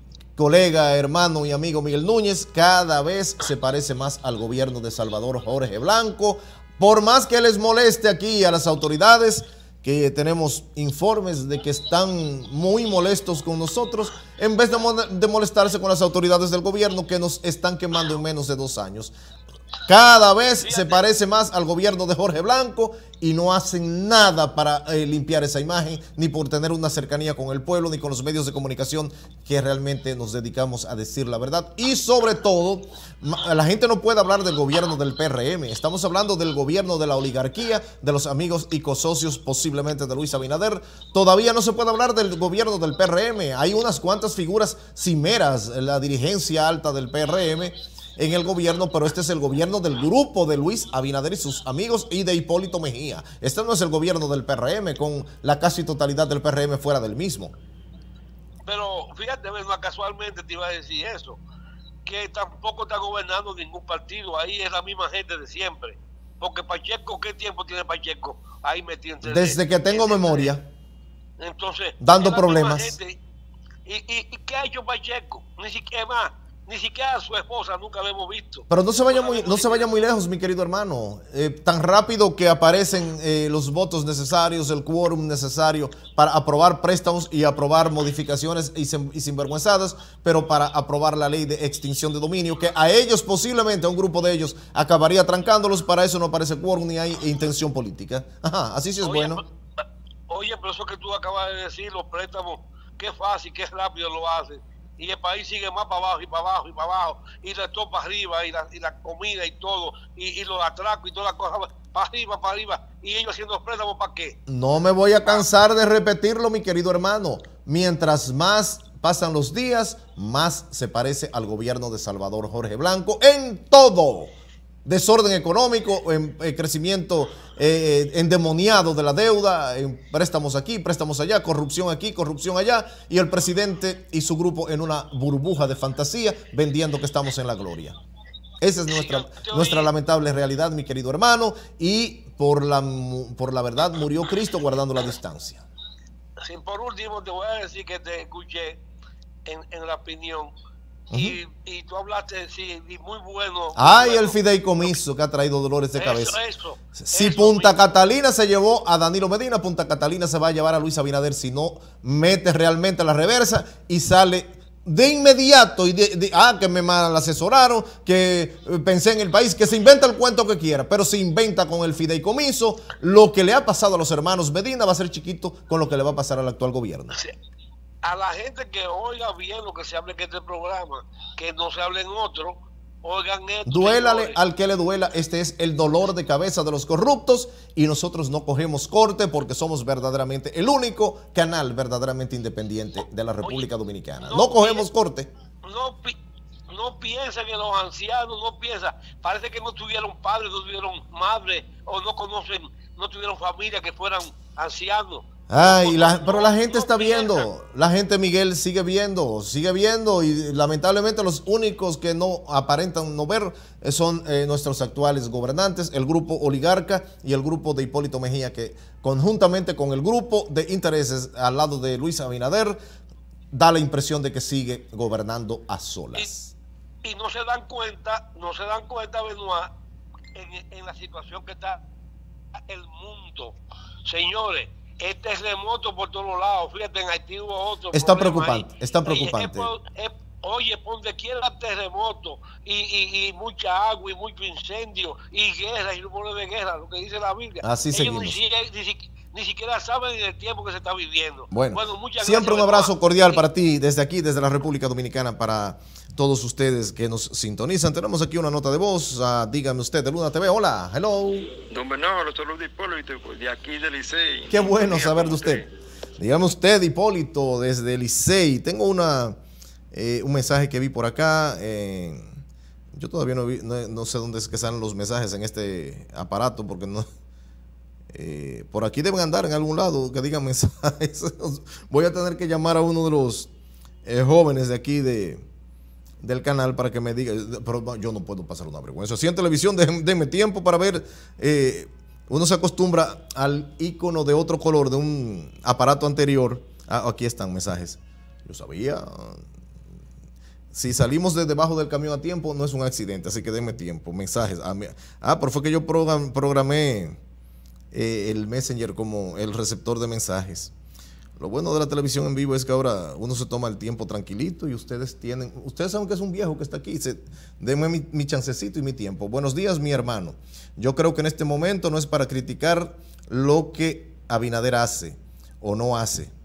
colega, hermano y amigo Miguel Núñez cada vez se parece más al gobierno de Salvador Jorge Blanco. Por más que les moleste aquí a las autoridades, que tenemos informes de que están muy molestos con nosotros, en vez de, molestarse con las autoridades del gobierno que nos están quemando en menos de dos años. Cada vez se parece más al gobierno de Jorge Blanco y no hacen nada para eh, limpiar esa imagen, ni por tener una cercanía con el pueblo, ni con los medios de comunicación que realmente nos dedicamos a decir la verdad. Y sobre todo, la gente no puede hablar del gobierno del PRM, estamos hablando del gobierno de la oligarquía, de los amigos y cosocios posiblemente de Luis Abinader. Todavía no se puede hablar del gobierno del PRM, hay unas cuantas figuras cimeras, la dirigencia alta del PRM en el gobierno, pero este es el gobierno del grupo de Luis Abinader y sus amigos y de Hipólito Mejía. Este no es el gobierno del PRM, con la casi totalidad del PRM fuera del mismo. Pero fíjate, casualmente te iba a decir eso, que tampoco está gobernando ningún partido, ahí es la misma gente de siempre. Porque Pacheco, ¿qué tiempo tiene Pacheco ahí metido Desde que tengo memoria. Entonces, dando problemas. ¿Y, y, qué ha hecho Pacheco? Ni siquiera más ni siquiera a su esposa nunca la hemos visto. Pero no se vaya muy, no se vaya muy lejos, mi querido hermano. Eh, tan rápido que aparecen eh, los votos necesarios, el quórum necesario para aprobar préstamos y aprobar modificaciones y, y sinvergüenzadas, pero para aprobar la ley de extinción de dominio, que a ellos posiblemente, a un grupo de ellos, acabaría trancándolos. Para eso no aparece quórum ni hay intención política. Ajá, así sí es bueno. Oye, pero eso que tú acabas de decir, los préstamos, qué fácil, qué rápido lo hacen y el país sigue más para abajo y para abajo y para abajo y la topa arriba y la, y la comida y todo y, y los atracos y todas las cosas para arriba, para arriba y ellos haciendo préstamos para qué. No me voy a cansar de repetirlo, mi querido hermano. Mientras más pasan los días, más se parece al gobierno de Salvador Jorge Blanco en todo desorden económico, en, crecimiento eh, endemoniado de la deuda, en préstamos aquí, préstamos allá, corrupción aquí, corrupción allá, y el presidente y su grupo en una burbuja de fantasía vendiendo que estamos en la gloria. Esa es nuestra, nuestra lamentable realidad, mi querido hermano, y por la, por la verdad murió Cristo guardando la distancia. Sí, por último, te voy a decir que te escuché en, en la opinión y, y, tú hablaste, sí, y muy bueno. Ay, el fideicomiso que ha traído dolores de cabeza. si Punta Catalina se llevó a Danilo Medina, Punta Catalina se va a llevar a Luis Abinader si no mete realmente la reversa y sale de inmediato y de, ah, que me mal asesoraron, que eh, pensé en el país, que se inventa el cuento que quiera, pero se inventa con el fideicomiso. Lo que le ha pasado a los hermanos Medina va a ser chiquito con lo que le va a pasar al actual gobierno a la gente que oiga bien lo que se hable en este programa, que no se hable en otro, oigan esto. Duélale al que le duela, este es el dolor de cabeza de los corruptos y nosotros no cogemos corte porque somos verdaderamente el único canal verdaderamente independiente de la República Dominicana. No, cogemos corte. No, no piensa que los ancianos, no piensa, parece que no tuvieron padres, no tuvieron madre o no conocen, no tuvieron familia que fueran ancianos Ay, pero la gente está viendo, la gente Miguel sigue viendo, sigue viendo y lamentablemente los únicos que no aparentan no ver eh, son eh, nuestros actuales gobernantes, el grupo oligarca y el grupo de Hipólito Mejía que conjuntamente con el grupo de intereses al lado de Luis Abinader da la impresión de que sigue gobernando a solas. Y, no se dan cuenta, no se dan cuenta, Benoit, en, en la situación que está el mundo. Señores, este remoto por todos lados. Fíjate, en Haití hubo otro. Está preocupante, está preocupante. oye, por donde quiera terremoto y, y, y, mucha agua y mucho incendio y guerra y rumores de guerra, lo que dice la Biblia. Así seguimos. Ni, siquiera saben ni el tiempo que se está viviendo. Bueno, siempre un abrazo cordial para ti desde aquí, desde la República Dominicana, para todos ustedes que nos sintonizan. Tenemos aquí una nota de voz. Uh, dígame usted, de Luna TV. Hola, hello. Don Bernardo, soy Hipólito, de aquí de Licey. Qué bueno saber de usted. Dígame usted, Hipólito, desde Licey. Tengo una, eh, un mensaje que vi por acá. yo todavía no, vi, no, sé dónde es que salen los mensajes en este aparato porque no... Eh, por aquí deben andar en algún lado que digan mensajes. Voy a tener que llamar a uno de los eh, jóvenes de aquí de, del canal para que me diga, pero yo no puedo pasar una vergüenza. Si en televisión, denme tiempo para ver. Eh, uno se acostumbra al icono de otro color de un aparato anterior. Ah, aquí están mensajes. Yo sabía. Si salimos de debajo del camión a tiempo, no es un accidente, así que denme tiempo. Mensajes. Ah, ah pero fue que yo programé eh, el Messenger como el receptor de mensajes. Lo bueno de la televisión en vivo es que ahora uno se toma el tiempo tranquilito y ustedes tienen, ustedes saben que es un viejo que está aquí, se, denme mi, chancecito y mi tiempo. Buenos días, mi hermano. Yo creo que en este momento no es para criticar lo que Abinader hace o no hace,